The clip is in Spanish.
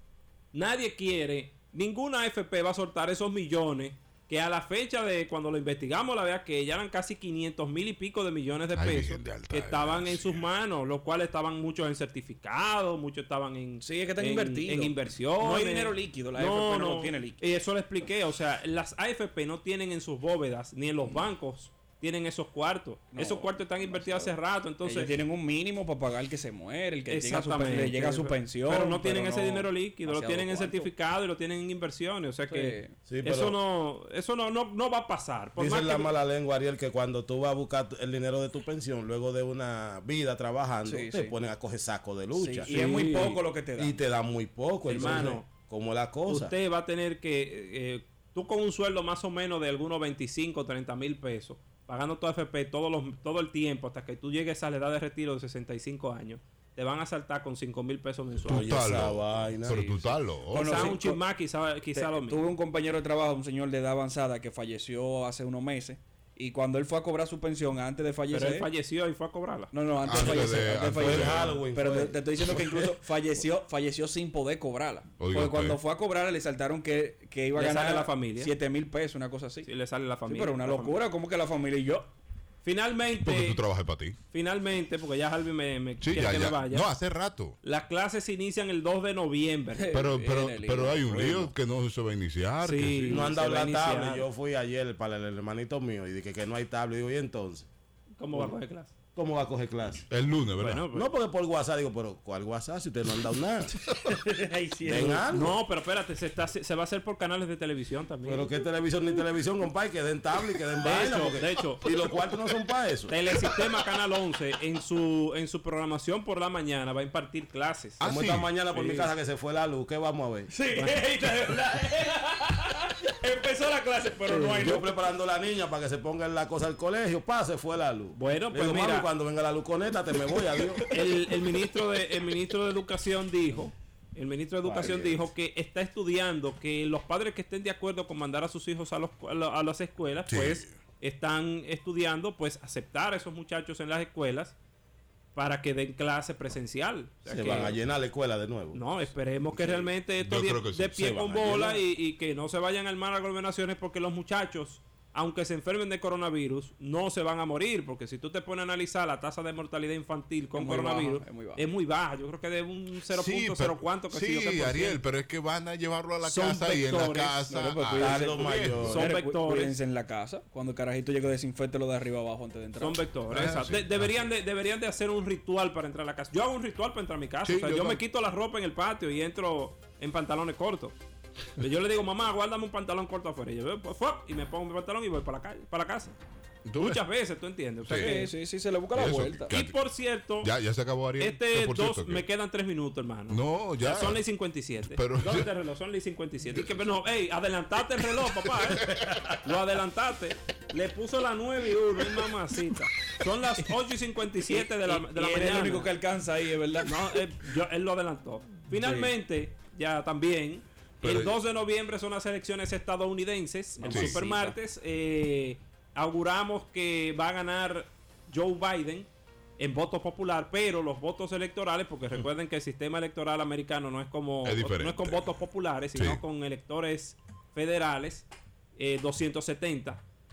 Nadie quiere, ninguna AFP va a soltar esos millones que a la fecha de cuando lo investigamos la verdad que ya eran casi 500 mil y pico de millones de Ay, pesos Virgen de Alta que estaban en Gracia. sus manos, los cuales estaban muchos en certificados, muchos estaban en Sí, es que están en- invertidos. en inversión No hay dinero líquido, la AFP no lo tiene líquido. y eso lo expliqué, o sea, las AFP no tienen en sus bóvedas, ni en los bancos, tienen esos cuartos. Mm. No, esos cuartos están invertidos hace rato, entonces... Ellos tienen un mínimo para pagar el que se muere, el que llega a su, pe- le llega a su Pero- pensión. Pero no tienen ese no dinero líquido, lo demasiado tienen en cuarto. certificado y lo tienen en inversiones, o sea que... Sí. Sí, pero- eso no, eso no, no, no va a pasar. Por Dice más la que- mala lengua, Ariel, que cuando tú vas a buscar tu- el dinero de tu pensión, luego de una vida trabajando, Sí, te sí. ponen a coger saco de Sí, lucha. Y es muy Sí. poco lo que te dan. Y te dan muy poco, Hermano, hermano. Como la cosa. usted va a tener que, eh, eh, tú con un sueldo más o menos de algunos 25, 30 mil pesos, pagando tu AFP todos los, todo el tiempo hasta que tú llegues a la edad de retiro de 65 años, te van a saltar con 5 mil pesos Tú mensuales. Oye, estás esa loco. vaina. Pero Sí, tú Oh, sí. estás loco. Bueno, Quizá sí, un co- chismá, quizá, Te- quizá lo mismo. Tuve un compañero de trabajo, un señor de edad avanzada que falleció hace unos meses. Y cuando él fue a cobrar su pensión antes de Pero fallecer. él falleció y fue a cobrarla. No, no, antes de Antes de- fallecer. antes de antes de- fallecer. Fue en Halloween, Pero fue. te, te estoy diciendo que incluso falleció, falleció sin poder cobrarla. Oiga porque usted. cuando fue a cobrarla le saltaron que, que iba a Le sale ganar a la familia. 7 mil pesos, una cosa así. Si le sale la Sí, familia. pero una la familia. locura, ¿cómo que la familia y yo? Porque Finalmente, tú trabajas para ti. finalmente, porque ya Harvey me, me Sí, quiere ya, que me ya. vaya. No, hace rato. Las clases se inician el 2 de noviembre. Pero, viene pero, el pero lío, hay un primo. lío que no se va a iniciar. que Sí. sí. No han se dado va a la iniciar. tablet. Yo fui ayer para el hermanito mío y dije que no hay tablet. Digo, y entonces, ¿Cómo va a coger clase? ¿cómo va a coger clase? El lunes, ¿verdad? Bueno, pues- No, porque por WhatsApp digo, pero ¿cuál WhatsApp? Si ustedes no han dado nada. Ay, sí, Den es- algo. no, pero espérate, se, está, se va a hacer por canales de televisión también. Pero que televisión ni televisión, compadre, que den tablet y que den De vaina. hecho, porque- de hecho. Y los cuartos no son para eso. Telesistema Canal 11 en su en su programación por la mañana va a impartir clases. Ah, Como sí. esta mañana por Sí. mi casa que se fue la luz, ¿qué vamos a ver? Sí, de verdad. Empezó la clase, pero no Yo preparando a la niña para que se ponga en la cosa al colegio, pa, se fue la luz. Bueno, Le pues digo, mami, mira. cuando venga la luz, conéctate, me voy, adiós. El, el ministro de el ministro de Educación dijo, el ministro de Educación dijo que está estudiando que los padres que estén de acuerdo con mandar a sus hijos a, los, a la- a las escuelas, Sí. pues están estudiando pues aceptar a esos muchachos en las escuelas para que den clase presencial. O sea Se que- van a llenar la escuela de nuevo. No, esperemos que realmente esto Yo de, creo que sí. de pie Se con van a bola llenar. y, y que no se vayan a armar aglomeraciones porque los muchachos, aunque se enfermen de coronavirus, no se van a morir. Porque si tú te pones a analizar la tasa de mortalidad infantil con Es muy coronavirus, baja, es muy baja. es muy baja. Yo creo que de un 0.0 Sí, pero- cuánto que sí, sí, yo qué por Ariel, ciento. pero es que van a llevarlo a la Son casa y en la vectores. pues, casa. No, pero ah, cuídense. algo Mayor. bien. Son Señores, cu- vectores. Cuídense en la casa. Cuando el carajito llegue, desinfectelo de arriba abajo antes de entrar. Son vectores. Ah, exacto. sí, De- ah, deberían, de, deberían de hacer un ritual para entrar a la casa. Yo hago un ritual para entrar a mi casa. Sí, o sea, yo yo, me tam- quito la ropa en el patio y entro en pantalones cortos. Yo le digo, mamá, guárdame un pantalón corto afuera. Y yo veo, pues, fuap, y me pongo mi pantalón y voy para la calle, para la casa. ¿Tú ves? Muchas veces, tú entiendes. O sea Sí. que- Sí, sí, sí, se le busca la Eso, vuelta. que- y por cierto, Ya, ya se acabó Ariel. este Que por dos, cierto que- me quedan tres minutos, hermano. No, ya. Son las 57. Pero- ¿Dónde está el reloj? Son las 57. Y que, pero no, ey, adelantaste el reloj, papá. eh. Lo adelantaste. Le puso las 9 y 1, es mamacita. Son las 8 y 57 de la, de la Y él es mañana. el único que alcanza ahí, es verdad. No, eh, yo- él lo adelantó. Finalmente, ya también, Pero- Ah, el 2 de noviembre son las elecciones estadounidenses. El Sí. supermartes. eh, auguramos que va a ganar Joe Biden en voto popular, pero los votos electorales, porque recuerden que el sistema electoral americano no es como Mm. Es diferente. no es con votos populares, sino Sí. con electores federales, eh, 270.